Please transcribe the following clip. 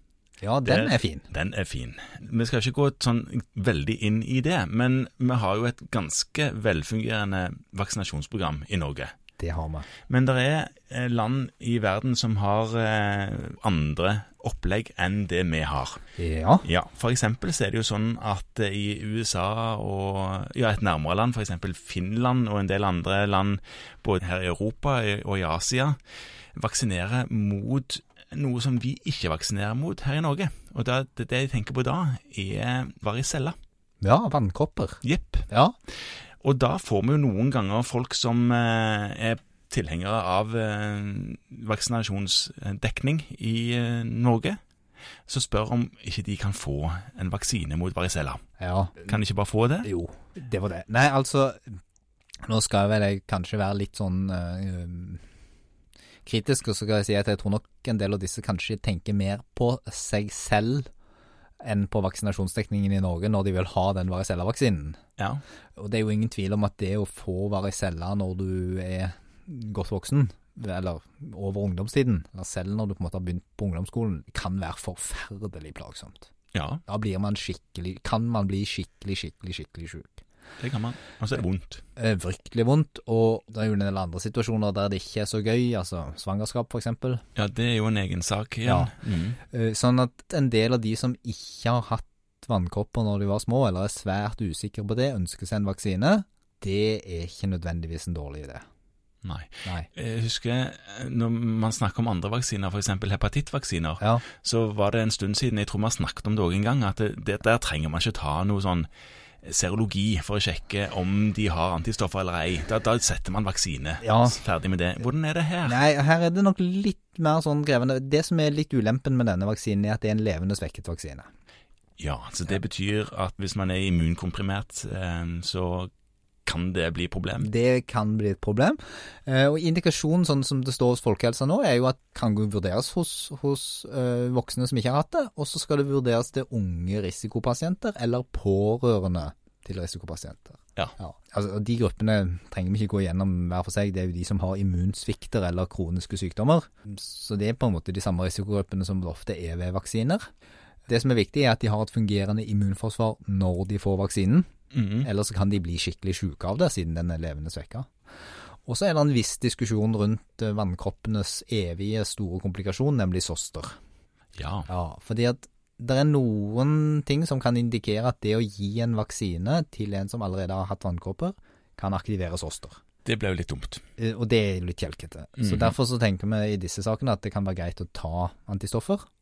Ja, den er fin. Den er fin. Vi skal ikke gå sånn veldig inn i det, men vi har jo et ganske velfungerende vaksinasjonsprogram i Norge. Det har vi. Men det er eh, land i verden som har eh, andre opplegg enn det vi har. Ja. Ja, for eksempel så er det jo sånn at eh, i USA og ja, et nærmere land, for eksempel Finland og en del andre land både her i Europa og i Asia, vaksinerer mot noe som vi ikke vaksinerer mot her i Norge. Og da, det, det jeg tenker på da, er varicella. ja, vannkopper. Jepp. Ja. Og da får vi jo noen ganger folk som eh, er tilhengere av eh, vaksinasjonsdekning i eh, Norge, som spør om ikke de kan få en vaksine mot varicella. ja. Kan de ikke bare få det? Jo, det var det. Nei, altså, nå skal vel jeg kanskje være litt sånn eh, kritisk, og så skal jeg si at jeg tror nok en del av disse kanskje tenker mer på seg selv enn på vaksinasjonsdekningen i Norge når de vil ha den varicella-vaksinen. Ja. Og det er jo ingen tvil om at det å få varicella når du er godt voksen, eller over ungdomstiden, eller selv når du på en måte har begynt på ungdomsskolen, kan være forferdelig plagsomt. ja, Da blir man skikkelig, kan man bli skikkelig, skikkelig, skikkelig syk. det kan man. Og så er det vondt. Eh, Virkelig vondt, og det er jo en del andre situasjoner der det ikke er så gøy, altså svangerskap for eksempel. Ja, det er jo en egen sak igjen. Mm. Eh, Sånn at en del av de som ikke har hatt vannkopper når de var små, eller er svært usikre på det, ønsker seg en vaksine, det er ikke nødvendigvis en dårlig idé. Nei. Nei. Jeg husker eh, når man snakker om andre vaksiner, f.eks. hepatittvaksiner, Ja. så var det en stund siden, jeg tror vi har snakket om det òg en gang, at det, det der trenger man ikke ta noe sånn serologi for å sjekke om de har antistoffer eller ei. Da, da setter man vaksine. Ja. Ferdig med det. Hvordan er det her? Nei, her er det nok litt mer sånn krevende. Det som er litt ulempen med denne vaksinen, er at det er en levende svekket vaksine. Ja, så det betyr at hvis man er immunkomprimert, eh, så kan det bli problem. Det kan bli et problem. Eh, Og indikasjonen, sånn som det står hos Folkehelsa nå, er jo at kan jo vurderes hos, hos eh, voksne som ikke har hatt det, og så skal det vurderes til unge risikopasienter eller pårørende til risikopasienter. Ja. Altså, og de gruppene trenger vi ikke gå gjennom hver for seg, det er jo de som har immunsvikter eller kroniske sykdommer. Så det er på en måte de samme risikogruppene som det ofte er ved vaksiner. Det som er viktig er at de har et fungerende immunforsvar når de får vaksinen. Mhm. Eller så kan de bli skikkelig syke av det, siden den er levende svekka. Og så er det en viss diskusjon rundt eh, vannkroppenes evige store komplikasjon, nemlig soster. Ja. Ja, fordi at det er noen ting som kan indikere at det å gi en vaksine til en som allerede har hatt vannkropper, kan aktivere soster. Det ble jo litt dumt. Eh, Og det er jo litt kjelkete. Så Mhm. derfor så tenker vi i disse sakene at det kan være greit å ta antistoffer